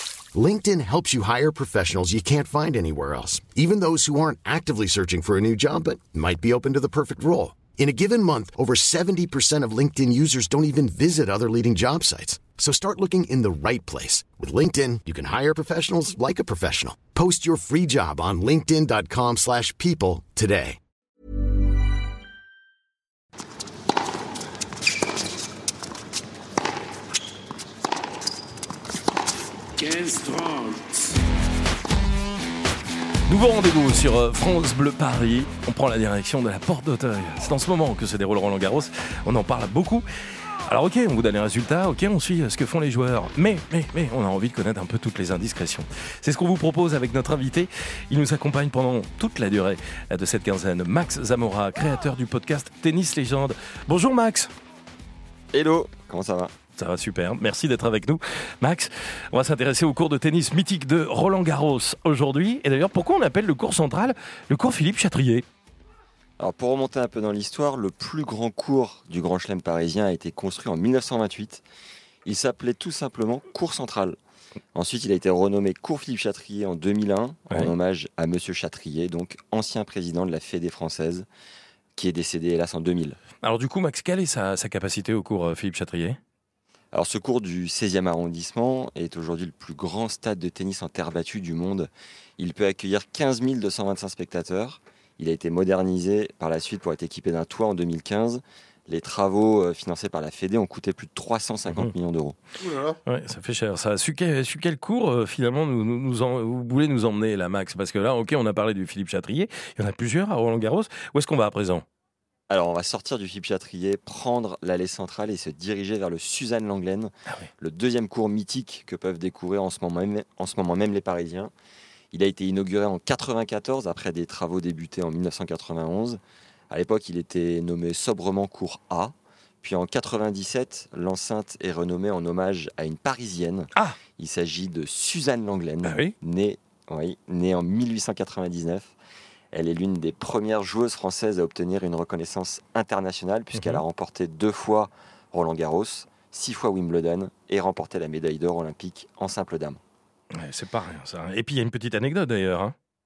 LinkedIn helps you hire professionals you can't find anywhere else, even those who aren't actively searching for a new job but might be open to the perfect role. In a given month, over 70% of LinkedIn users don't even visit other leading job sites. So start looking in the right place. With LinkedIn, you can hire professionals like a professional. Post your free job on linkedin.com slash people today. Nouveau rendez-vous sur euh, France Bleu Paris. On prend la direction de la Porte d'Auteuil. C'est en ce moment que se déroule Roland Garros. On en parle beaucoup. Alors ok, on vous donne les résultats, ok, on suit ce que font les joueurs, mais, mais, mais, on a envie de connaître un peu toutes les indiscrétions. C'est ce qu'on vous propose avec notre invité. Il nous accompagne pendant toute la durée de cette quinzaine. Max Zamora, créateur du podcast Tennis Légende. Bonjour Max. Hello, comment ça va? Ça va super. Merci d'être avec nous. Max, on va s'intéresser au cours de tennis mythique de Roland Garros aujourd'hui. Et d'ailleurs, pourquoi on appelle le cours central le cours Philippe Chatrier? Alors pour remonter un peu dans l'histoire, le plus grand cours du Grand Chelem parisien a été construit en 1928. Il s'appelait tout simplement Cours Central. Ensuite, il a été renommé Cours Philippe Chatrier en 2001, en hommage à Monsieur Chatrier, donc ancien président de la Fédé française, qui est décédé hélas en 2000. Alors du coup, Max, quelle est sa, capacité au cours euh, Philippe Chatrier? Alors ce cours du 16e arrondissement est aujourd'hui le plus grand stade de tennis en terre battue du monde. Il peut accueillir 15 225 spectateurs. Il a été modernisé par la suite pour être équipé d'un toit en 2015. Les travaux euh, financés par la Fédé ont coûté plus de 350 mmh. millions d'euros. Ouais, ça fait cher. Ça, su, quel, quel cours euh, finalement nous, nous, vous voulez nous emmener là, Max? Parce que là, ok, on a parlé du Philippe Chatrier. Il y en a plusieurs à Roland Garros. Où est-ce qu'on va à présent? Alors, on va sortir du Philippe Chatrier, prendre l'allée centrale et se diriger vers le Suzanne Langlaine, ah le deuxième cours mythique que peuvent découvrir en ce moment même, en ce moment même les Parisiens. Il a été inauguré en 1994 après des travaux débutés en 1991. À l'époque, il était nommé sobrement cours A. Puis en 97, l'enceinte est renommée en hommage à une Parisienne. Ah Il s'agit de Suzanne Langlaine, ah née, née en 1899. Elle est l'une des premières joueuses françaises à obtenir une reconnaissance internationale puisqu'elle mhm. a remporté deux fois Roland Garros, six fois Wimbledon et remporté la médaille d'or olympique en simple dame. c'est pas rien ça. Et puis il y a une petite anecdote d'ailleurs. Hein.